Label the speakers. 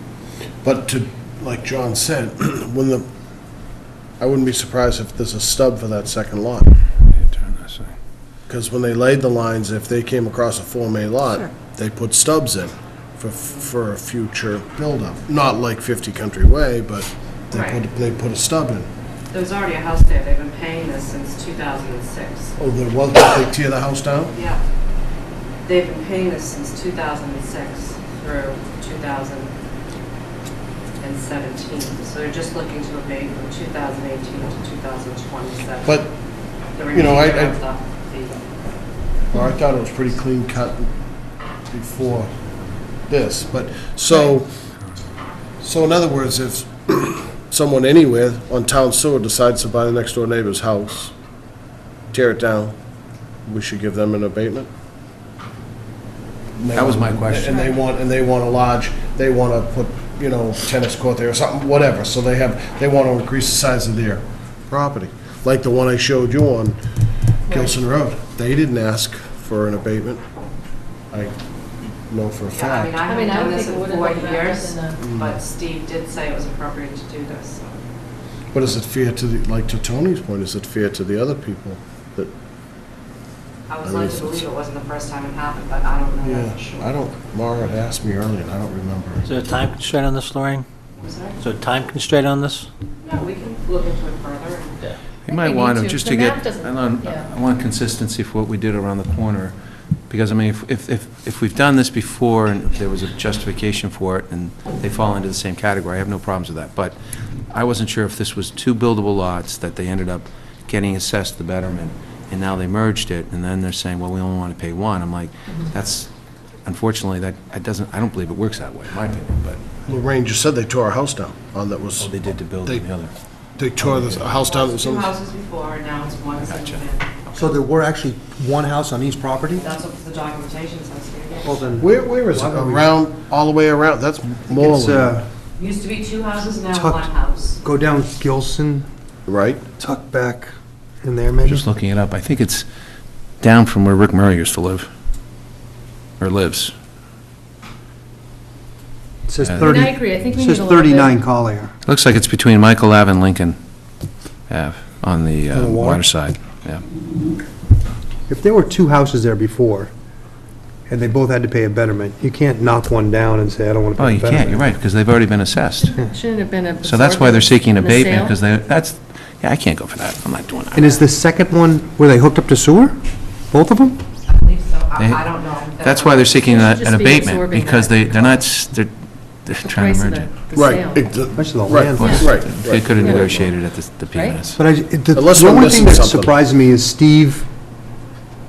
Speaker 1: But to, like John said, when the, I wouldn't be surprised if there's a stub for that second lot. Because when they laid the lines, if they came across a Form A lot, they put stubs in for, for a future buildup. Not like 50 Country Way, but they put,
Speaker 2: Right.
Speaker 1: they put a stub in.
Speaker 2: There's already a house there, they've been paying this since 2006.
Speaker 1: Oh, there was, did they tear the house down?
Speaker 2: Yeah. They've been paying this since 2006 through 2017. So they're just looking to abate from 2018 to 2027.
Speaker 1: But,
Speaker 2: The
Speaker 1: you know, I-
Speaker 2: remainder
Speaker 1: I-
Speaker 2: of the-
Speaker 1: well, I thought it was pretty clean cut before this, but, so, so in other words, if someone anywhere on town sewer decides to buy the next door neighbor's house, tear it down, we should give them an abatement? And they
Speaker 3: That was my
Speaker 1: want-
Speaker 3: question.
Speaker 1: And they want, and they want a lodge, they want to put, you know, tennis court there or something, whatever, so they have, they want to increase the size of their property. Like the one I showed you on Gilson Road, they didn't ask for an abatement. I know for a
Speaker 2: the- Yeah, I mean, I
Speaker 1: fact.
Speaker 4: I mean,
Speaker 2: haven't
Speaker 4: I
Speaker 2: done
Speaker 4: would
Speaker 2: this in
Speaker 4: think it would've
Speaker 2: four
Speaker 4: been wrapped
Speaker 2: years,
Speaker 4: up
Speaker 2: but Steve did say it was appropriate to do this, so.
Speaker 1: But is it fair to, the like to Tony's point, is it fair to the other people that,
Speaker 2: I was
Speaker 1: I
Speaker 2: led
Speaker 1: guess
Speaker 2: to
Speaker 1: it's-
Speaker 2: believe it wasn't the first time it happened, but I don't know that for sure.
Speaker 1: yeah, I don't, Mara had asked me earlier, and I don't remember.
Speaker 5: Is there a time constraint on this, Lorraine?
Speaker 2: I'm sorry?
Speaker 5: Is there a time constraint on this?
Speaker 2: No, we can look into it further and
Speaker 3: You
Speaker 4: I
Speaker 3: might
Speaker 4: think we
Speaker 3: want
Speaker 4: need
Speaker 3: to,
Speaker 4: to.
Speaker 3: just
Speaker 4: The
Speaker 3: to
Speaker 4: map
Speaker 3: get,
Speaker 4: doesn't-
Speaker 3: I want,
Speaker 4: yeah.
Speaker 3: I want consistency for what we did around the corner, because, I mean, if, if, if if we've done this before, and if there was a justification for it, and they fall into the same category, I have no problems with that, but I wasn't sure if this was two buildable lots that they ended up getting assessed the betterment, and now they merged it, and then they're saying, well, we only want to pay one, I'm like,
Speaker 4: Mm-hmm.
Speaker 3: that's, unfortunately, that, that doesn't, I don't believe it works that way, in my opinion, but
Speaker 1: Lorraine, you said they tore a house down, on that was,
Speaker 3: Oh, they did to build
Speaker 1: They-
Speaker 3: on the other.
Speaker 1: they tore this house down that was
Speaker 2: Two
Speaker 1: on
Speaker 2: houses before, and now it's one single
Speaker 3: Gotcha.
Speaker 2: family.
Speaker 6: So there were actually one house on each property?
Speaker 2: That's what the documentation says
Speaker 6: Well,
Speaker 2: here.
Speaker 6: then-
Speaker 1: Where, where is it?
Speaker 6: Why would we-
Speaker 1: Around, all the way around? That's
Speaker 6: It's,
Speaker 1: Moreland,
Speaker 6: uh,
Speaker 2: Used to be two houses, now
Speaker 6: Tucked.
Speaker 2: one house.
Speaker 6: go down Gilson,
Speaker 1: right?
Speaker 6: tuck back in there maybe?
Speaker 3: Just looking it up, I think it's down from where Rick Murray used to live, or lives.
Speaker 6: It says
Speaker 3: Yeah.
Speaker 4: I mean, I
Speaker 6: 30,
Speaker 4: agree, I think
Speaker 6: it
Speaker 4: we need
Speaker 6: says
Speaker 4: a little bit.
Speaker 6: 39 Collier.
Speaker 3: Looks like it's between Michael Ave and Lincoln Ave on the
Speaker 6: On
Speaker 3: uh,
Speaker 6: the water?
Speaker 3: water side, yeah.
Speaker 6: If there were two houses there before, and they both had to pay a betterment, you can't knock one down and say, I don't want to
Speaker 3: Oh,
Speaker 6: pay a
Speaker 3: you
Speaker 6: betterment.
Speaker 3: can't, you're right, because they've already been assessed.
Speaker 4: Shouldn't have been a.
Speaker 3: So that's why they're seeking
Speaker 4: absorbed in the
Speaker 3: abatement,
Speaker 4: sale.
Speaker 3: because they, that's, yeah, I can't go for that, I'm not doing
Speaker 6: And
Speaker 3: that.
Speaker 6: is the second one, were they hooked up to sewer? Both of them?
Speaker 2: I believe so. I
Speaker 3: They-
Speaker 2: I don't know.
Speaker 3: That's why they're seeking
Speaker 4: They should
Speaker 3: a-
Speaker 4: just
Speaker 3: an
Speaker 4: be
Speaker 3: abatement,
Speaker 4: absorbing
Speaker 3: because
Speaker 4: that
Speaker 3: they, they're not, s- they're, they're
Speaker 4: The
Speaker 3: trying to
Speaker 4: price of
Speaker 3: merge it.
Speaker 4: the- the sale.
Speaker 1: Right. it- the-
Speaker 6: Much of the
Speaker 1: Right,
Speaker 6: land.
Speaker 1: right,
Speaker 3: They
Speaker 1: right.
Speaker 3: could have
Speaker 4: Yeah.
Speaker 3: negotiated at the- the
Speaker 4: Right?
Speaker 3: PMS.
Speaker 6: But I, it- the
Speaker 1: Unless
Speaker 6: the
Speaker 1: we're
Speaker 6: only
Speaker 1: missing
Speaker 6: thing that
Speaker 1: something.
Speaker 6: surprised me is Steve,